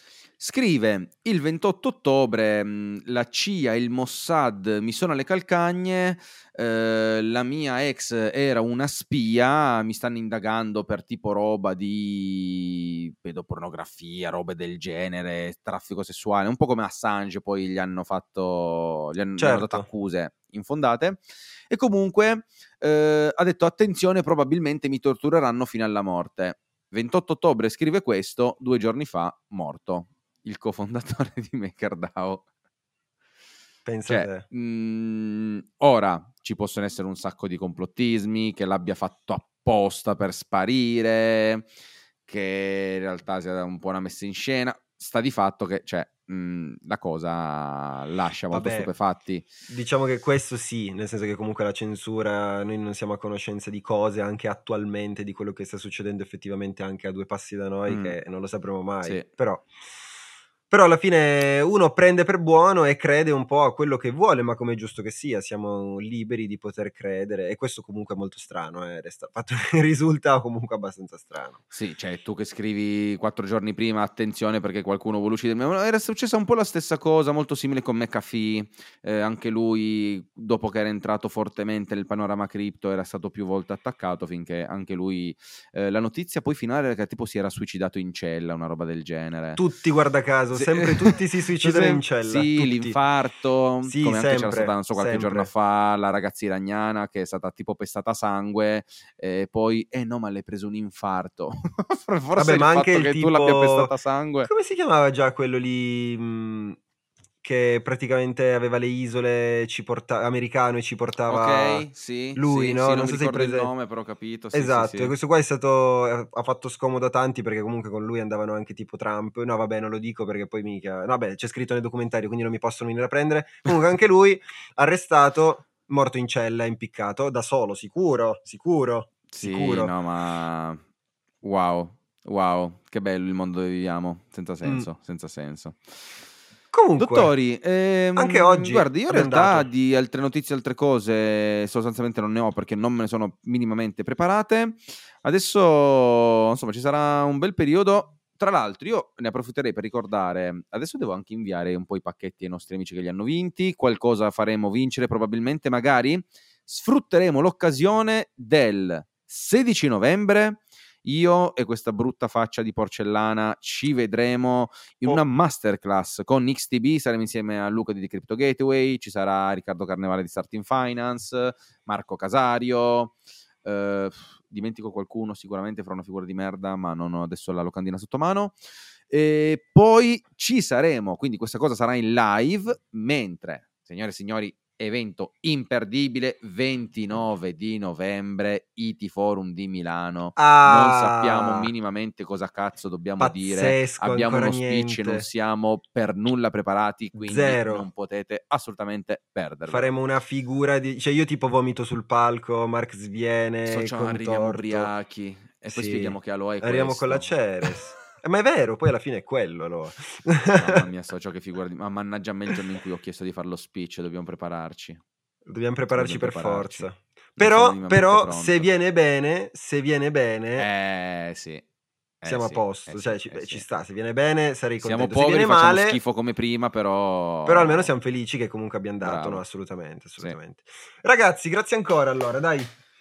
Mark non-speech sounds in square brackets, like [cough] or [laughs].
Scrive il 28 ottobre mh, la CIA e il Mossad mi sono alle calcagne, eh, la mia ex era una spia, mi stanno indagando per tipo roba di pedopornografia, robe del genere, traffico sessuale, un po' come Assange, poi gli hanno fatto, gli hanno, gli hanno dato Certo. accuse infondate. E comunque eh, ha detto attenzione, probabilmente mi tortureranno fino alla morte. 28 ottobre scrive questo, due giorni fa morto il cofondatore di MakerDAO. Pensa a Cioè, mh, ora ci possono essere un sacco di complottismi, che l'abbia fatto apposta per sparire, che in realtà sia un po' una messa in scena. Sta di fatto che cioè, mh, la cosa lascia molto Vabbè. stupefatti. Diciamo che questo sì, nel senso che comunque la censura, noi non siamo a conoscenza di cose anche attualmente, di quello che sta succedendo effettivamente anche a due passi da noi, Mm. che non lo sapremo mai. Sì. Però, però alla fine uno prende per buono e crede un po' a quello che vuole, ma come è giusto che sia, siamo liberi di poter credere e questo comunque è molto strano, eh, resta, [laughs] fatto, risulta comunque abbastanza strano. Sì, cioè tu che scrivi quattro giorni prima, attenzione perché qualcuno vuole uccidermi. Era successa un po' la stessa cosa, molto simile con McAfee. Eh, anche lui, dopo che era entrato fortemente nel panorama cripto, era stato più volte attaccato finché anche lui... eh, la notizia poi finale era che tipo si era suicidato in cella, una roba del genere. Tutti, guarda caso. Sempre tutti si suicidano in cella. Sì, tutti. l'infarto, Sì, come anche c'era sempre, stata, non so, qualche sempre. giorno fa, la ragazza iraniana che è stata tipo pestata a sangue e poi, eh no, ma le hai preso un infarto. [laughs] Forse Vabbè, ma anche che tu l'abbia tipo- pestata a sangue. Come si chiamava già quello lì mh, che praticamente aveva le isole ci porta- americano e ci portava... Ok, sì. lui, sì, no? sì, Non non so se hai ricordo il nome, però ho capito. sì, Esatto, e questo qua è stato ha fatto scomodo a tanti perché comunque con lui andavano anche tipo Trump. No, vabbè, non lo dico perché poi mica. No, vabbè, c'è scritto nel documentario, quindi non mi possono venire a prendere. Comunque anche lui arrestato, morto in cella, impiccato da solo, sicuro, sicuro. Sicuro. no, ma wow, wow, che bello il mondo dove viviamo, Mm. senza senso, senza senso. Comunque, Dottori, ehm, anche oggi guardi, io in realtà dato. di altre notizie, altre cose, sostanzialmente non ne ho perché non me ne sono minimamente preparate. Adesso, insomma, ci sarà un bel periodo. Tra l'altro, io ne approfitterei per ricordare, adesso devo anche inviare un po' i pacchetti ai nostri amici che li hanno vinti, qualcosa faremo vincere probabilmente, magari sfrutteremo l'occasione del 16 novembre. Io e questa brutta faccia di porcellana ci vedremo in Oh. una masterclass con XTB. Saremo insieme a Luca di The Crypto Gateway. Ci sarà Riccardo Carnevale di Starting Finance, Marco Casario. eh, dimentico qualcuno, sicuramente farò una figura di merda, ma non ho adesso la locandina sotto mano. E poi ci saremo, quindi questa cosa sarà in live, mentre, signore e signori, evento imperdibile 29 di novembre, IT Forum di Milano. Non Ah, sappiamo minimamente cosa cazzo dobbiamo dire. pazzesco, Abbiamo ancora uno speech e niente. non siamo per nulla preparati, quindi Zero. non potete assolutamente perderlo. Faremo una figura di... Cioè io tipo vomito sul palco, Mark sviene, Socio, arriviamo ubriachi e poi Sì. spieghiamo che Aloha è Arriviamo con la questo. Ceres. [laughs] Eh, ma è vero, poi alla fine è quello allora. Mamma mia, socio, [laughs] che figura di... Ma mannaggia a me il giorno in cui ho chiesto di fare lo speech, dobbiamo prepararci. Dobbiamo prepararci Dobbiamo per prepararci. forza. Però, però se viene bene, se viene bene, Eh sì. Eh, siamo sì, a posto. eh sì, cioè, ci, eh sì. ci sta, se viene bene sarei Siamo contento. Se poveri, viene facciamo male, schifo come prima, però... però almeno siamo felici che comunque abbiamo dato, Bravo. no? Assolutamente, assolutamente. Ragazzi, grazie ancora allora, dai.